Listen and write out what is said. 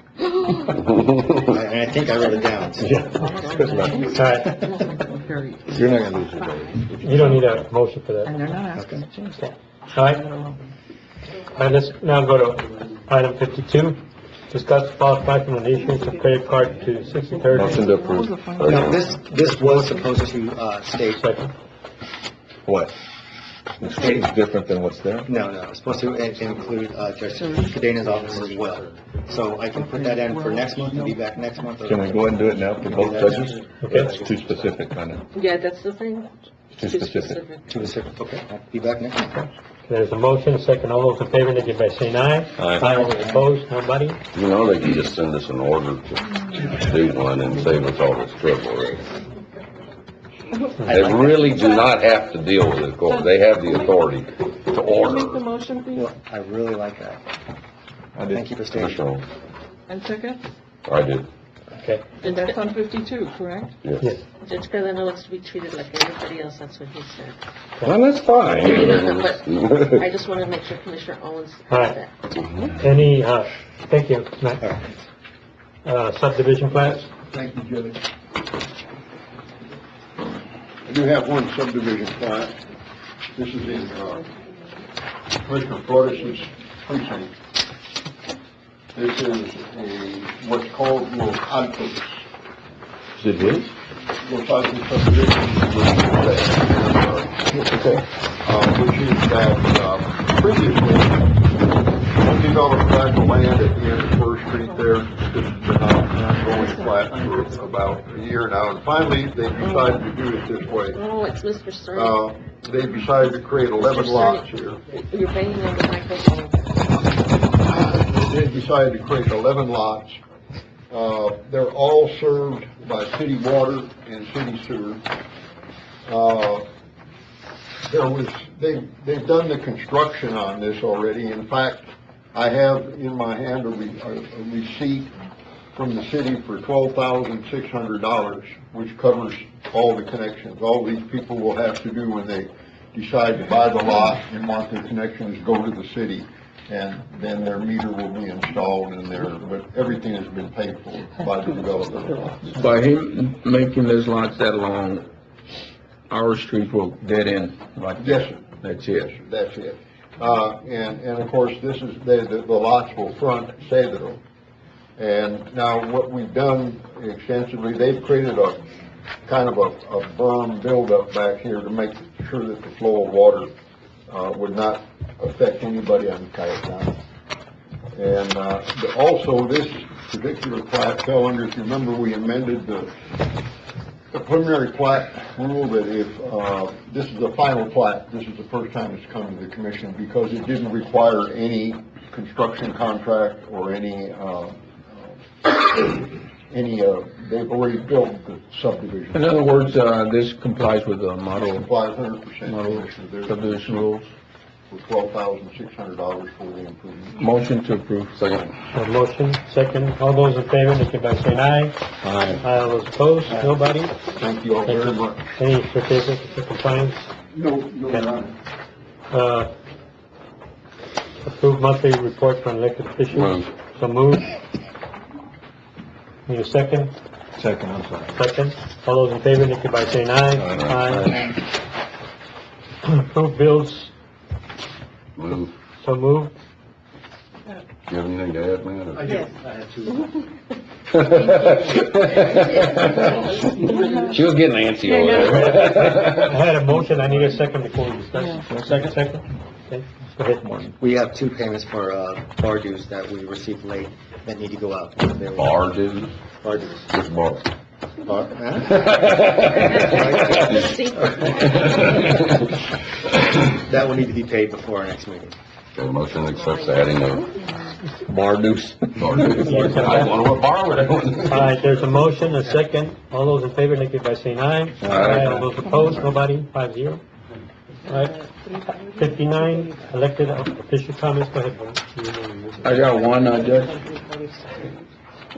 I I think I wrote it down. Yeah. Good luck. All right, You're not gonna lose your day. you don't need a motion for that. And they're not asking to change that. All right, all right, let's now go to item fifty-two. Discuss possible action on the issuance of credit card to Motion sixty-third. to What was the approve. final- No, this, this was supposed to, uh, state, Second. What? It's different than what's there? no, no, it's supposed to in- include, uh, Judge Cadena's office as well. So I can put that in for next month, and be back next month. Can we go ahead and do it now for both judges? Okay. It's too specific, I know. Yeah, that's the thing. Too specific. To the sixth, okay, I'll be back next month. There's a motion, second, all those in favor, indicate by saying aye. Aye. all those opposed, nobody. You know, they can just send us an order to do one and save us all this trouble, right? They really do not have to deal with it, court. they have the authority to Make the order. motion, please, Well, I really like that. I did. Thank you for staying. Commissioner, Holmes, and second, I did, Okay, and that's on fifty-two, correct? yes. yes, Judge Carlino likes to be treated like everybody else, that's what he said. Well, that's But I fine. just wanna make sure Commissioner Owens All has right. that. any, uh, thank you. Matt. All right. Uh, subdivision plans? Thank you, Judge. I do have one subdivision plat. This is in, uh, Commissioner Flores' precinct. This is a, what's called Los Altos, Did we? Los Altos subdivision. Uh, which is that, uh, previously, I did all the flat of land at the end of First Street there. This has been ongoing flat for about a year now, and finally, they decided to do it this way. Oh, it's Mr. Cerny. Oh, Uh, they decided to create 11 lots here. You're banging on the microphone. They Uh, decided to create 11 lots. Uh, They're all served by city water and city sewer. Uh, There was, they, they've done the construction on this already. In fact, I have in my hand a re- a- a receipt from the city for $12,600, which covers all the connections. All these people will have to do when they decide to buy the lot and want their connections, go to the city, and then their meter will be installed in there, but everything has been paid for by the developer. By him making those lots that long, our street will dead end like that. Yes, sir. That's Yes, it. sir, that's it. Uh, and, and of course, this is, the, the the lots will front Cedro. And now what we've done extensively, they've created a, kind of a, a berm buildup back here to make sure that the flow of water, uh, would not affect anybody on Coyote County. And, uh, the- also, this particular plat fell under, if you remember, we amended the, the preliminary plat rule that if, uh, this is the final plat, this is the first time it's come to the commission because it didn't require any construction contract or any, uh, any, uh, they've already built the subdivision. In other words, uh, this complies with the model, Complies hundred percent, model Commissioner. There's- subdivision rules. for twelve thousand six hundred dollars for the improvement. Motion to approve, second. A motion, second, all those in favor, indicate by saying aye. Aye. Aye, all those opposed, nobody. Thank you all very much. Any certificate of compliance? No, no, Your Uh, Approve monthly report from elected officials. Move. So moved. Need a second? Second, I'm sorry. Second. All those in favor, indicate by saying aye. Aye. Aye. Approve bills. Lou, So moved. you have anything to add, man? or- Yes. She was getting antsy over I there. had a motion, I need a second before we discuss. Second, second? Okay, go ahead, Martin. We have two payments for, uh, bar dues that we received late that need to go out. They're- Bar dues, Bar dues. just bar. Bar, huh? Got That will need to be paid before our next meeting. a motion that accepts adding of Marduk's. bar dues. I want to borrow it. All right, there's a motion, a second. All those in favor, indicate by saying aye. Aye. All those opposed, nobody, five zero. All right, fifty-nine, elected official comments, go ahead. Vern. I got one, uh, Judge.